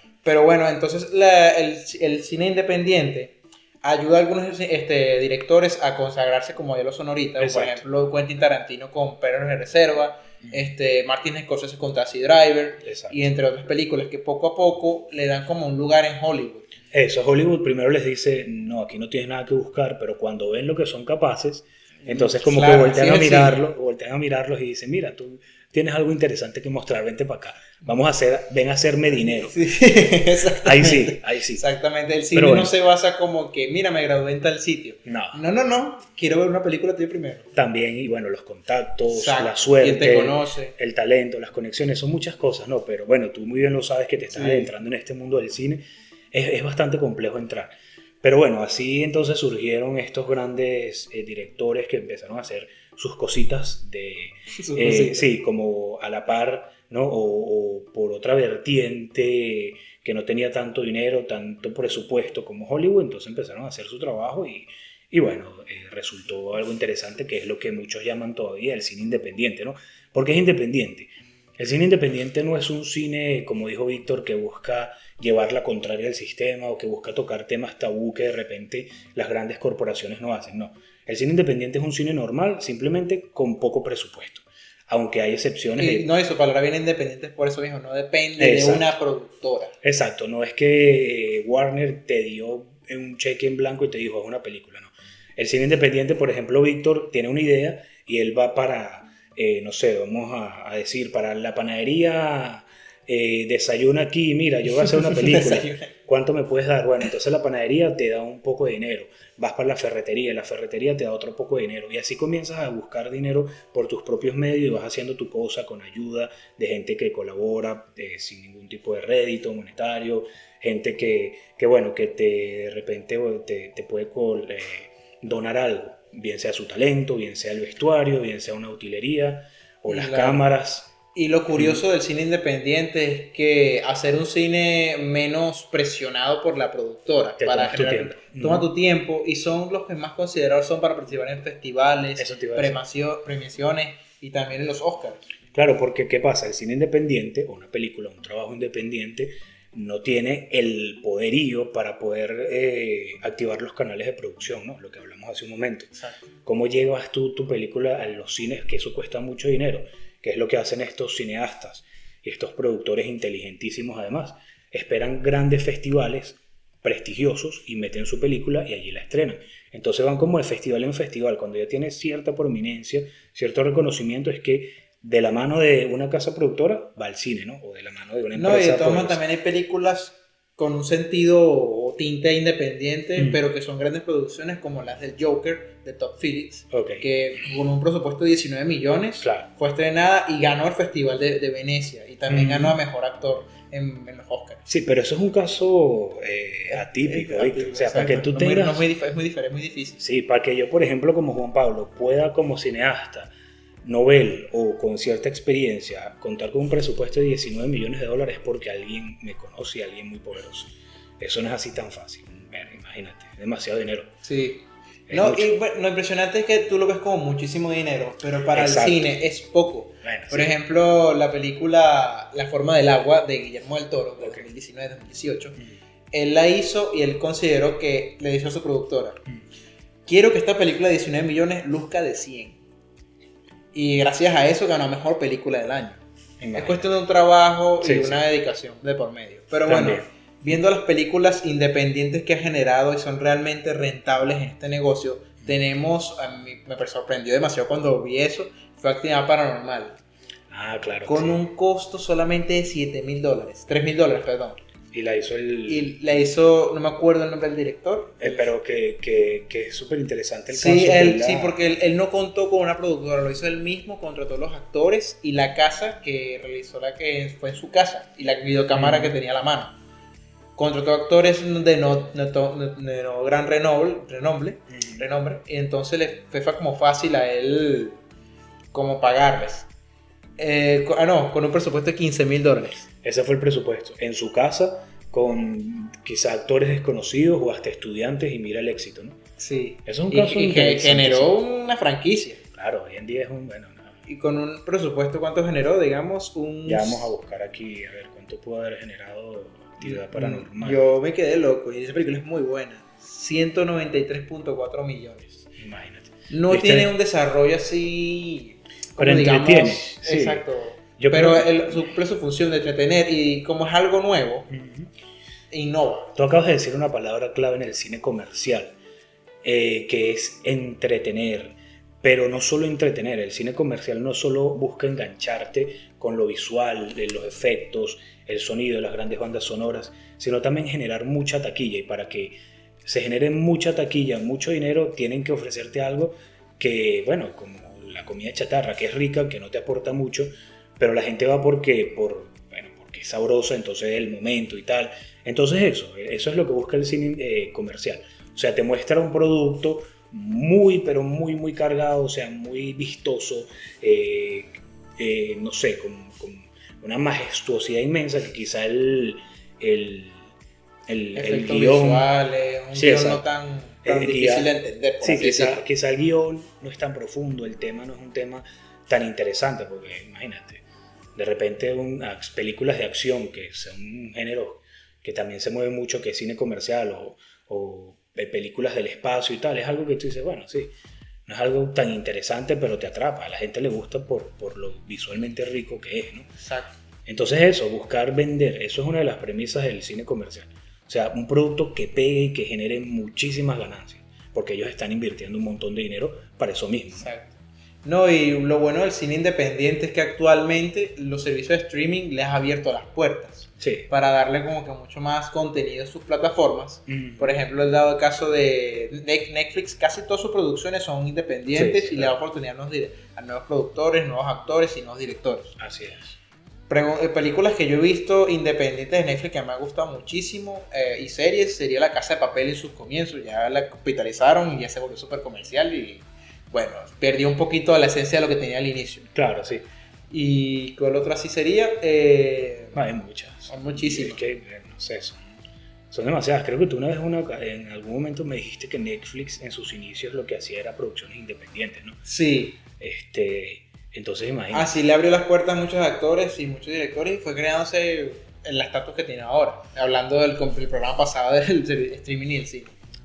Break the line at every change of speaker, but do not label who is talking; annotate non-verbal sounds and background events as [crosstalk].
Pero bueno, entonces la- el, el cine independiente ayuda a algunos este, directores a consagrarse como modelo sonorita. Por
Exacto.
ejemplo, Quentin Tarantino con Perros de Reserva, este, Martin Scorsese con Taxi Driver
Exacto.
y entre otras películas que poco a poco le dan como un lugar en Hollywood.
Eso, Hollywood primero les dice, no, aquí no tienes nada que buscar, pero cuando ven lo que son capaces, entonces como
Claro,
que voltean a mirarlos, voltean a mirarlos y dicen, mira, tú, tienes algo interesante que mostrar, vente para acá. Vamos a hacer, ven a hacerme dinero.
Sí, [laughs]
ahí sí, ahí sí.
Exactamente, el cine no se basa como que, mira, me gradué en tal sitio.
No.
No, no, no, quiero ver una película tuya primero.
También, y bueno, los contactos, la suerte,
te conoce.
el talento, las conexiones, son muchas cosas, ¿no? Pero bueno, tú muy bien lo sabes que te estás adentrando en este mundo del cine. Es, es, bastante complejo entrar. Pero bueno, así entonces surgieron estos grandes eh, directores que empezaron a hacer sus cositas de... [laughs] Eh, sí, como a la par ¿no? O, por otra vertiente que no tenía tanto dinero, tanto presupuesto como Hollywood, entonces empezaron a hacer su trabajo y, y bueno, eh, resultó algo interesante que es lo que muchos llaman todavía el cine independiente, ¿no? Porque es independiente. El cine independiente no es un cine, como dijo Víctor, que busca llevar la contraria al sistema o que busca tocar temas tabú que de repente las grandes corporaciones no hacen, no. El cine independiente es un cine normal, simplemente con poco presupuesto aunque hay excepciones.
no, eso, palabra bien independiente por eso mismo, no depende de una productora.
Exacto, no es que Warner te dio un cheque en blanco y te dijo es una película, no. El cine independiente, por ejemplo, Víctor tiene una idea y él va para, eh, no sé, vamos a, decir, para la panadería eh, desayuna aquí, mira, yo voy a hacer una [laughs] película. ¿Cuánto me puedes dar? Bueno, entonces la panadería te da un poco de dinero vas para la ferretería, la ferretería te da otro poco de dinero y así comienzas a buscar dinero por tus propios medios y vas haciendo tu cosa con ayuda de gente que colabora eh, sin ningún tipo de rédito monetario, gente que, que bueno, que te, de repente te, te puede donar algo, bien sea su talento, bien sea el vestuario, bien sea una utilería o las cámaras.
Y lo curioso del cine independiente es que hacer un cine menos presionado por la productora para
toma tu tiempo.
toma tu tiempo y son los que más considerados son para participar en festivales, premiaciones y también en los Oscars.
Claro, porque ¿qué pasa? El cine independiente o una película, un trabajo independiente no tiene el poderío para poder eh, activar los canales de producción, ¿no? Lo que hablamos hace un momento.
Exacto.
¿Cómo llevas tú tu película a los cines? Que eso cuesta mucho dinero que es lo que hacen estos cineastas y estos productores inteligentísimos además. Esperan grandes festivales prestigiosos y meten su película y allí la estrenan. Entonces van como de festival en festival. Cuando ya tiene cierta prominencia, cierto reconocimiento, es que de la mano de una casa productora va al cine, ¿no? O de la mano de una empresa.
No, y de todas también hay películas con un sentido o tinte independiente, mm. pero que son grandes producciones como las del Joker de Top Phillips, que con un presupuesto de 19 millones fue estrenada y ganó el Festival de, Venecia y también mm. ganó a Mejor Actor en, los Oscars.
Sí, pero eso es un caso eh, atípico, o sea, para que tú tengas...
es, muy, diferente, es muy difícil.
Sí, para que yo, por ejemplo, como Juan Pablo, pueda como cineasta novel o con cierta experiencia contar con un presupuesto de 19 millones de dólares porque alguien me conoce, alguien muy poderoso. Eso no es así tan fácil. imagínate, demasiado dinero.
Sí. no, y lo impresionante es que tú lo ves como muchísimo dinero, pero para el cine es poco. Por ejemplo, la película La forma del agua de Guillermo del Toro, de 2019-2018, él la hizo y él consideró que le dijo a su productora, quiero que esta película de 19 millones luzca de 100. Y gracias a eso ganó mejor película del año. Es cuestión de un trabajo y una dedicación de por medio. Pero bueno, viendo las películas independientes que ha generado y son realmente rentables en este negocio, tenemos, a mí me sorprendió demasiado cuando vi eso, fue Actividad Paranormal.
Ah, claro.
Con un costo solamente de 7 mil dólares, 3 mil dólares, perdón.
Y la hizo el...
Y la hizo, no me acuerdo el nombre del director.
Eh, pero que, que, que es súper interesante el
sí, caso. Sí, porque él, él, no contó con una productora, lo hizo él mismo, contrató los actores y la casa que realizó la que fue en su casa y la videocámara que tenía a la mano. Contrató actores de no, no, gran renombre, renombre, renombre, y entonces le fue como fácil a él como pagarles. Eh, ah, no, con un presupuesto de 15 mil dólares.
Ese fue el presupuesto. En su casa, con quizá actores desconocidos o hasta estudiantes y mira el éxito, ¿no?
Sí.
es un caso
y, que generó una franquicia.
Claro, hoy en día es un... Bueno,
Y con un presupuesto, ¿cuánto generó? Digamos, un...
Ya vamos a buscar aquí, a ver cuánto pudo haber generado actividad mm, paranormal.
Yo me quedé loco y esa película es muy buena. 193.4 millones.
Imagínate.
No tiene un desarrollo así...
Pero entretiene.
Exacto pero el, su, su, función de entretener y como es algo nuevo, innova.
Tú acabas de decir una palabra clave en el cine comercial, eh, que es entretener. pero no solo entretener, el cine comercial no solo busca engancharte con lo visual, los efectos, el sonido, las grandes bandas sonoras, sino también generar mucha taquilla y para que se genere mucha taquilla, mucho dinero, tienen que ofrecerte algo que, bueno, como la comida chatarra, que es rica, que no te aporta mucho, pero la gente va porque, por, bueno, porque es sabrosa, entonces el momento y tal. Entonces eso, eso es lo que busca el cine eh, comercial. O sea, te muestra un producto muy, pero muy, muy cargado, o sea, muy vistoso, eh, eh, no sé, con, una majestuosidad inmensa que quizá el, el, el,
el guion... Visuales, un guion no tan, tan difícil de entender.
Sí, quizá, quizá el guion no es tan profundo, el tema no es un tema tan interesante, porque imagínate, de repente unas películas de acción, que son un género que también se mueve mucho, que es cine comercial o, o películas del espacio y tal, es algo que tú dices, bueno, sí, no es algo tan interesante, pero te atrapa, a la gente le gusta por, por lo visualmente rico que es, ¿no?
Exacto.
Entonces eso, buscar vender, eso es una de las premisas del cine comercial. O sea, un producto que pegue y que genere muchísimas ganancias, porque ellos están invirtiendo un montón de dinero para eso mismo.
Exacto. No, y lo bueno del cine independiente es que actualmente los servicios de streaming les ha abierto las puertas.
Sí.
Para darle como que mucho más contenido a sus plataformas. Por ejemplo, el dado caso de Netflix, casi todas sus producciones son independientes y le da oportunidad a nuevos productores, nuevos actores y nuevos directores.
Así es.
Eh, películas que yo he visto independientes de Netflix que me ha gustado muchísimo eh, y series sería La Casa de Papel en sus comienzos. Ya la capitalizaron y ya se volvió súper comercial y bueno, perdió un poquito la esencia de lo que tenía al inicio.
Claro, sí.
¿Y cuál otra así sería? Eh,
hay muchas.
Son muchísimas.
Es que, eh, no sé, son, son, demasiadas. Creo que tú una vez una, en algún momento me dijiste que Netflix en sus inicios lo que hacía era producciones independientes, ¿no?
Sí.
Este, entonces imagínate.
Así le abrió las puertas a muchos actores y muchos directores y fue creándose el estatus que tiene ahora. Hablando del, del programa pasado del streaming y el cine.